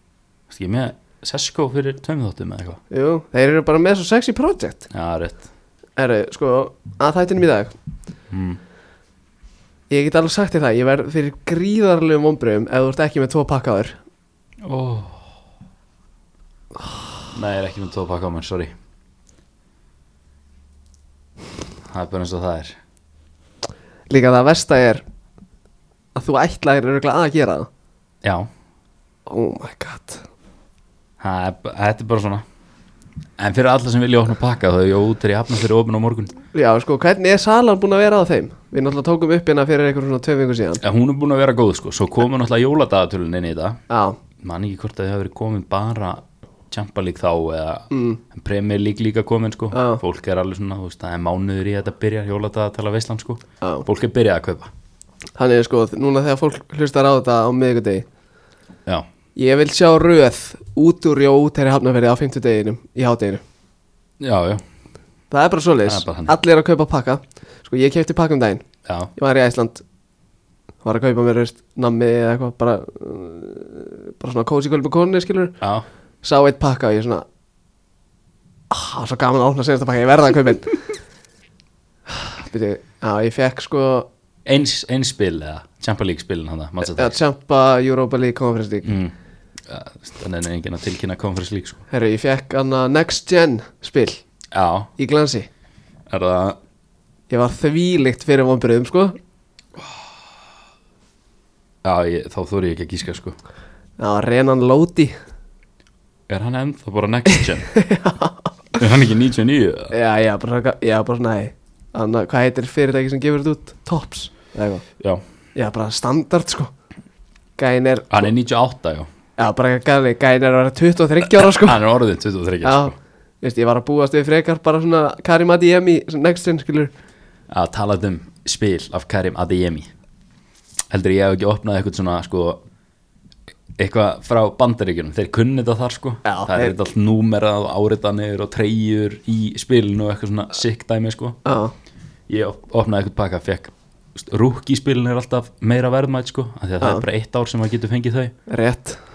Ertu ekki með Sesko fyrir tveimþóttum eða eitthvað? Jú, þeir eru bara með svo sexy project Já, rétt Herri, sko, að þættinum í dag mm. Ég get alveg sagt þér það, ég verð fyrir gríðarlegum vombriðum ef þú ert ekki með tvo pakkaður oh. Nei, ég er ekki með tvo pakka á mér, sorry Það er bara eins og það er Líka það versta er að þú ætlaðir örgulega að gera það Já, Oh my god það er, þetta er bara svona En fyrir alla sem vilja opna pakka þá er ég út til ég hafna fyrir opna á morgun Já sko, hvernig er salan búin að vera á þeim? Við náttúrulega tókum upp hérna fyrir einhverjum svona tvei vingur síðan En hún er búin að vera góð sko, svo komur náttúrulega jóladagatölunin inn í þetta Já, Man ekki hvort að þið hafa verið komin bara Champa League þá eða mm. Premier League líka komin sko Já. Fólk er alveg svona, þú veist, það er mánuður í að þetta byrjar jóladagatala veistlan sko já Fólk er byrjað að kaupa Þannig er sko, núna þegar fólk hlustar á þetta á miðvikudegi Já, Ég vil sjá röð út úr jó út þeirri hafnaferði á fimmtudeginum í hádeginu já, já, Það er bara svoleiðis, Það er bara þannig. allir eru að kaupa pakka Sko, ég kefti pakka um daginn já. Ég var í Æsland Var að kaupa mér, veist, nammi eða eitthvað Bara, uh, bara svona kósi kvöld með konni, skilur Já, sá eitt pakka og ég svona ah, svo gaman að opna senasta pakka, ég verða að kaupa einn Byrju, já, ég fekk sko eins, eins spil eða Champa League spilin hann já, það Champa Europa League Conference League mm. Já, þú veist, Þannig er enginn að tilkynna Conference League sko. Herru, ég fekk hana Next Gen spil Já, í glansi er það Ég var þvílíkt fyrir vonbröðum sko Já, ég, þá þóri ég ekki að gíska sko Það var Renan Lodi Er hann ennþá bara next gen? er hann ekki 99? eða? Já, já, bara, svona- já, bara svona nei. Anna, Hvað heitir fyrirtæki sem gefur þetta út? Tops eða eitthvað. Já, Já, bara standard sko Gæin er hann er 98 já Já, bara gæin gæin er að vera 23 ára sko Hann er orðin 23 Já, sko veist, ég var að búast við frekar bara svona Karim Adeyemi, svona next gen, skilur Að tala um spil af Karim Adeyemi heldur ég hef ekki opnað eitthvað svona sko eitthvað frá bandaríkjunum, þeir kunni þetta þar sko Já, það er þeir- þetta allt númerað og áritanir og treyjur í spilinu og eitthvað svona sick dæmi sko Já, ég op- opnaði eitthvað pakka, fekk rúk í spilinu er alltaf meira verðmætt sko af því að það Já. er bara eitt ár sem maður getur fengið þau rétt